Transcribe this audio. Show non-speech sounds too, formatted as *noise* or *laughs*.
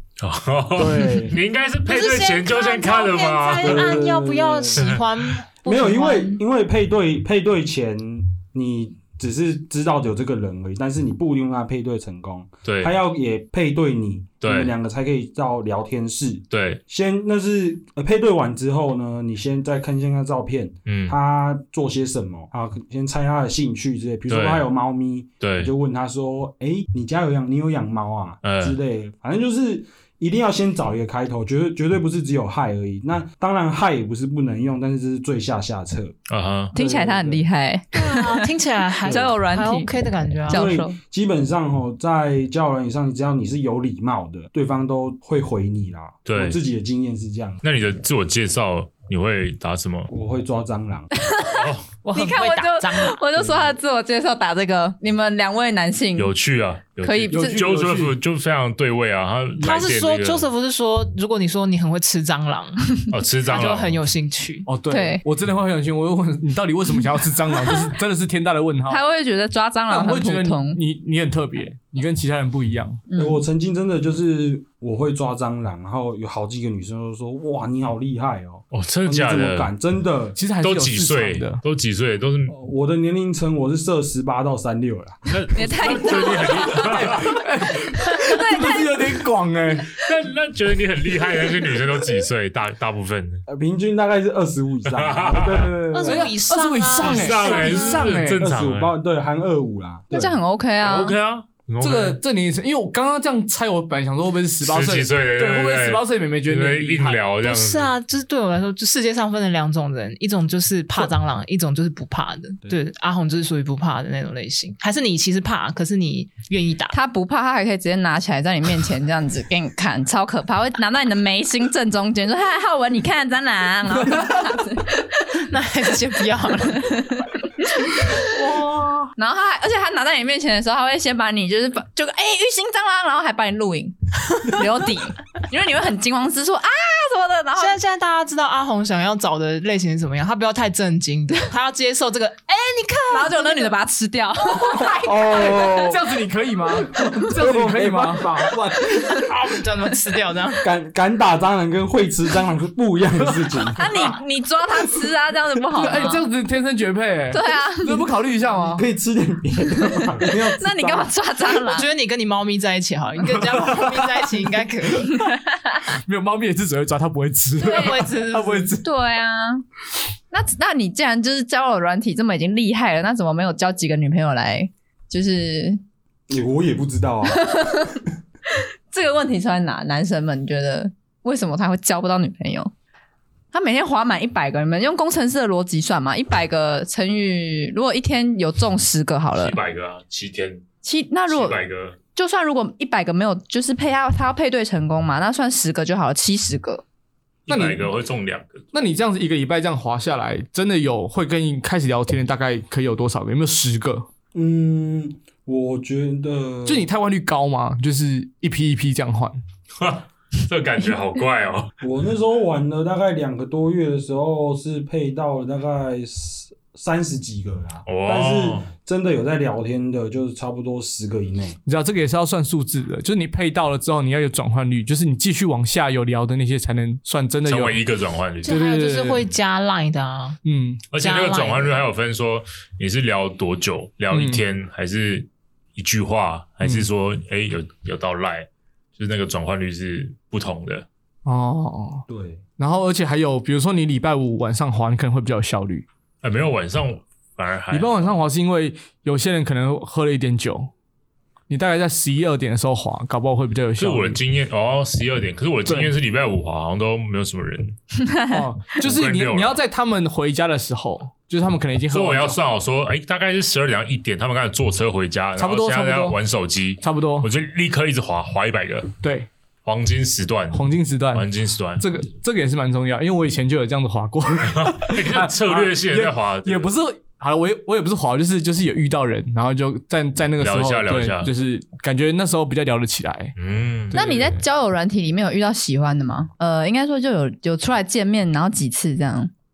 *laughs* 对，你应该是配对前就先看了吧？对再对对按对要不要喜 *laughs* 欢？不 *laughs* 没喜有，欢因为因为配对配对前你只是知道有这个人而已，但是你不一定让他配对成功，对他要也配对你，对你们两个才可以到聊天室。对，先那是、呃、配对完之后呢，你先再看一下他照片，嗯，他做些什么啊？先猜他的兴趣之类，比如说对他有猫咪，对你就问他说：“哎、你家有养你有养猫啊？”嗯之类，反正就是一定要先找一个开头，绝对绝对不是只有嗨而已。那当然嗨也不是不能用，但是这是最下下策。啊哈，听起来他很厉害，对啊听起来还交友软体还 OK 的感觉啊。教所以授基本上哦，在交友软以上，只要你是有礼貌的，对方都会回你啦。对我自己的经验是这样，那你的自我介绍你会打什嗯么？我会抓蟑螂。我很你看会我打就蟑螂，我就说他的自我介绍打这个，你们两位男性有趣啊，有趣可以有有趣趣 Joseph 就非常对味啊，他 *laughs* 他来是电说那个 Joseph 是说，如果你说你很会吃蟑螂，哦吃他蟑就螂很有兴趣。哦，对，对我真的会很心，我会问你到底为什么想要吃蟑螂，就是真的是天大的问号。他会觉得抓蟑但螂我很会觉得普你通。你你很特别，你跟其他人不一样。嗯我曾经真的就是我会抓蟑螂，然后有好几个女生都说：“哇，你好厉害哦、哦，真你的假怎么的？敢？*laughs* 真的。其实还是都有几市岁场的？，都几岁？ *laughs* 都是呃我的年龄层我是设十八到三六啦，那你也哎太那觉得你很厉害，真的是有点广哎。那那觉得你很厉害的那些女生都几岁？大大部分呃平均大概是二十五以上啦，对对 *laughs* 对对25以上啊二十五以上以上哎，哎，以上哎是。正对，二常十哎五包对含二五啦，那对这样很 OK 啊 OK 啊，很 OK 这个这年龄层，因为我刚刚这样猜，我本来想说会不会是十八十岁几，岁的，对，会不会对十八岁妹妹觉得你因很为厉硬害？聊这样不子？是啊，就是对我来说，就世界上分了两种人，一种就是怕蟑螂，一种就是不怕的。对，阿红就是属于不怕的那种类型，还是你其实怕，可是你 *laughs* 愿意打？他不怕，他还可以直接拿起来在你面前这样子给你看，超可怕，会拿到你的眉心正中间，说：“嗨，浩文，你看蟑螂。” *laughs* 然后那还是先不要 *laughs* 好了。然后他还，而且他拿在你面前的时候，他会先把你就是把就哎、欸、玉形蟑螂，然后还把哎你录影 *laughs* 留底，因为你会很惊慌失措啊什么的，然后 *laughs* 现在现在大家知道阿红想要找的类型是什么样，他不要太震惊的， *laughs* 他要接受这个。哎、你看，然后就有那女的把它吃掉， *laughs* 啊欸哦这，样子你可以吗？ *laughs* 这样子你可以吗 *laughs* 没办？法哇啊，叫他们吃掉这样。敢敢打蟑螂跟会吃蟑螂是不一样的事 *laughs* 情。啊你你抓它吃啊，这样子不好吗？哎，这样子天生绝配哎对。啊，这不考虑一下吗？可以吃点别的嘛，一定要吃那你干嘛蟑抓蟑我 *laughs* 螂觉？得你跟你猫咪在一起好了，你跟人家猫咪在一起应该可以， *laughs* 没有，猫咪也是只会抓，它不会吃，它不会 *laughs* 吃。它不会吃。 *laughs* 对啊，那那你既然就是交友软体这么已经厉害了，那怎么没有交几个女朋友来？就是螂？我 *laughs* 也不知道啊，这个问题出在哪？男生们你觉得为什么他会交不到女朋友？他每天滑满一百个，你们用工程师的逻辑算嘛？一百个乘以如果一天有中十个好了七，百个啊，七天，七那如七果百个，就算如果一百个没有，就是配他他要配对成功嘛，那算十个就好了，七十个。一那你百个会中两个，那你这样子一个礼拜这样滑下来，真的有会跟你开始聊天的，大概可以有多少个？有没有十个？嗯，我觉得就你汰换率高吗？就是一批一批这样换，这感觉好怪 *laughs* 哦。我那时候玩了大概两个多月的时候，是配到了大概三三十几个啦，哦但是真的有在聊天的，就是差不多十个以内。你知道这个也是要算数字的，就是你配到了之后，你要有转换率，就是你继续往下有聊的那些才能算真的成有。为一个转换率，就还有就对对是对对会加 line 的啊，嗯，而且那个转换率还有分说你是聊多久，聊嗯一天、还是一句话，还是说哎、诶有有到赖，就是那个转换率是不同的。哦，对，然后而且还有，比如说你礼拜五晚上滑，你可能会比较有效率。哎、没有晚上反而还礼拜晚上滑是因为有些人可能喝了一点酒，你大概在十一二点的时候滑，搞不好会比较有是效我率的。经验哦，十二点。可是我的经验是礼拜五好像都没有什么人，哦，就是你五跟六了你要在他们回家的时候，就是他们可能已经喝所以完我要酒算好说，哎、大概是十二点到一点，他们刚才坐车回家，差不多然后现在差不在多玩手机，差不多我，就立刻一直滑滑一百个对，黄金时段，黄金时段。黄金时段，这个这个也是蛮重要，因为我以前就有这样子滑 *laughs* 过，哎你看策略性地在滑，啊也不是好了，我也我也不是滑，就是就是有遇到人，然后就在在那个时候聊一下聊一对下就是感觉那时候比较聊得起来。嗯，那你在交友软体里面有遇到喜欢的吗？呃，应该说就有有出来见面，然后几次这样。